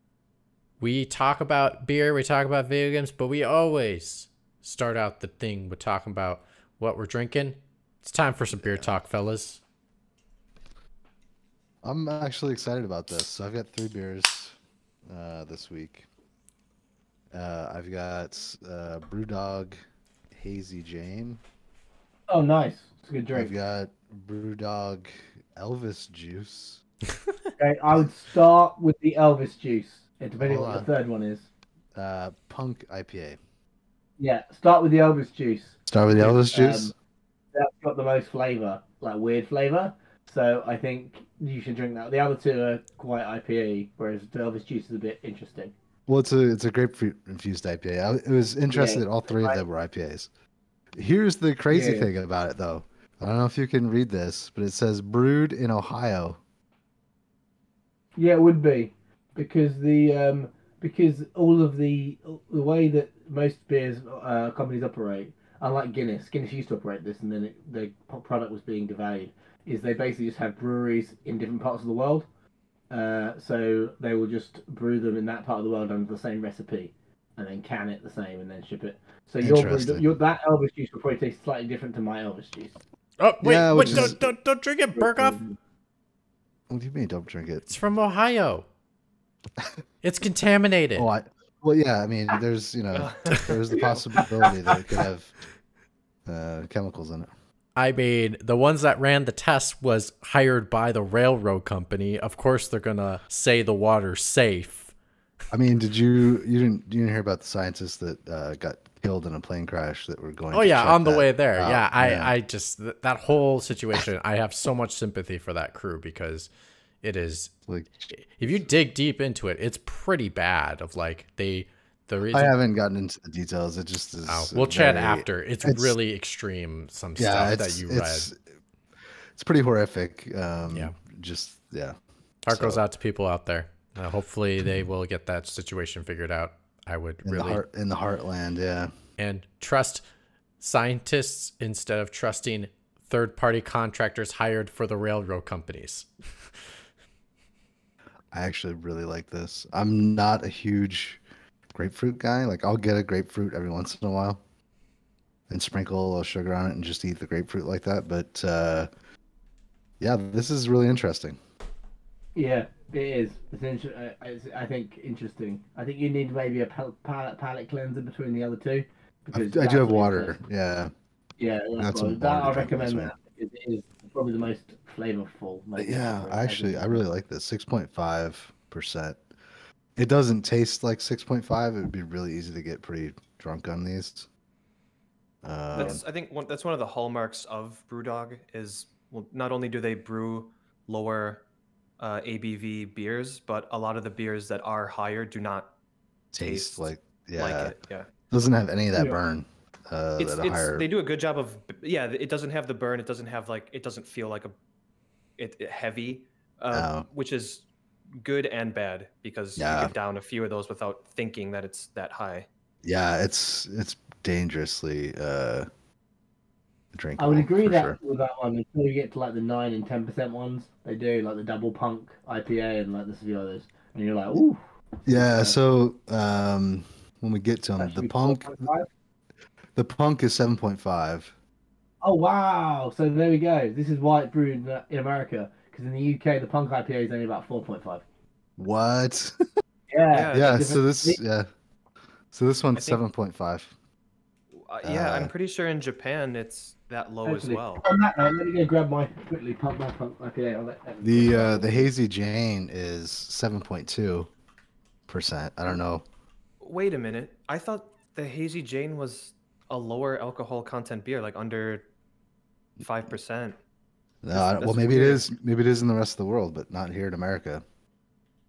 We talk about beer, we talk about video games, but we always start out the thing with talking about what we're drinking. It's time for some beer talk, fellas. I'm actually excited about this. So I've got three beers uh, this week. Uh, I've got uh, Brewdog Hazy Jane. Oh, nice. It's a good I've drink. got Brewdog Elvis Juice. Okay, I would start with the Elvis juice, eh, depending on Hold what the on. third one is. Uh, Punk IPA. Yeah, start with the Elvis juice. Start with the Elvis Um, Juice. that's got the most flavour, like weird flavour. So I think you should drink that. The other two are quite IPA, whereas the Elvis juice is a bit interesting. Well, it's a it's a grapefruit infused IPA. I, it was interesting that all three I- of them were IPAs. Here's the crazy Yeah. thing about it, though. I don't know if you can read this, but it says brewed in Ohio. Yeah, it would be because the um, because all of the the way that most beers uh, companies operate, unlike Guinness, Guinness used to operate this, and then it, their p- product was being devalued. Is they basically just have breweries in different parts of the world, uh, so they will just brew them in that part of the world under the same recipe, and then can it the same, and then ship it. So your, brew- Interesting. your that Elvis juice will probably taste slightly different to my Elvis juice. Oh, wait, Yeah, wait which don't, is- don't, don't drink it, Berghoff. What do you mean? Don't drink it. It's from Ohio. It's contaminated. Oh, I, well, yeah. I mean, there's you know, there's the possibility that it could have uh, chemicals in it. I mean, the ones that ran the test was hired by the railroad company. Of course, they're going to say the water's safe. I mean, did you you didn't you didn't hear about the scientists that uh, got killed in a plane crash that were going? Oh, to yeah, check on the that way there. out? yeah, I, Yeah. I just, th- that whole situation, I have so much sympathy for that crew because it is Like, if you dig deep into it, it's pretty bad. Of like they, the reason. I haven't gotten into the details. It just is. Oh, we'll chat very- after. It's, it's- really extreme. Some Yeah, stuff that it's you it's, it's pretty horrific. Um, Yeah. Just yeah. read. Heart goes so- out to people out there. Uh, hopefully, they will get that situation figured out. I would In really the heart in the heartland. Yeah. and trust scientists instead of trusting third-party contractors hired for the railroad companies. I actually really like this. I'm not a huge grapefruit guy. Like I'll get a grapefruit every once in a while and sprinkle a little sugar on it and just eat the grapefruit like that. But uh, yeah, this is really interesting. Yeah, it is. It's, inter- uh, it's I think interesting. I think you need maybe a pal- palate palate cleanser between the other two. I, I because that's do have what it water. is. Yeah. Yeah, That's that's some what, that water I to drink, recommend that's that. It is probably the most flavorful. most Yeah, different actually, I everything. really like this. Six point five percent. It doesn't taste like 6.5. It would be really easy to get pretty drunk on these. Um, That's I think one, that's one of the hallmarks of BrewDog is well, not only do they brew lower uh, ABV beers, but a lot of the beers that are higher do not tastes tastes like yeah, like it. Yeah, doesn't have any of that Yeah. burn. Uh, it's, that a it's higher. they do a good job of yeah. It doesn't have the burn. It doesn't have like it doesn't feel like a it, it heavy, uh, No. which is good and bad because Yeah. you get down a few of those without thinking that it's that high. Yeah, it's it's dangerously uh, I drinkable. would agree for that sure. with that one until you get to like the nine and ten percent ones. They do like the double punk IPA and like this few others, and you're like, ooh. Yeah. So um, when we get to that them, should the be punk, 4.5. the punk is seven point five. Oh wow! So there we go. This is why it brewed in- uh, in America, because in the UK the punk IPA is only about four point five. What? Yeah. yeah. it's So different. this yeah. So this one's think- seven point five. Uh, yeah, I'm Uh, pretty sure in Japan it's that low Totally. as well. On that note, let me go grab my quickly pump my pump IPA. I'll let them- The uh, the hazy Jane is seven point two percent. I don't know. Wait a minute. I thought the Hazy Jane was a lower alcohol content beer, like under five percent. No, I don't- Uh, well, that's maybe it weird. is. Maybe it is in the rest of the world, but not here in America.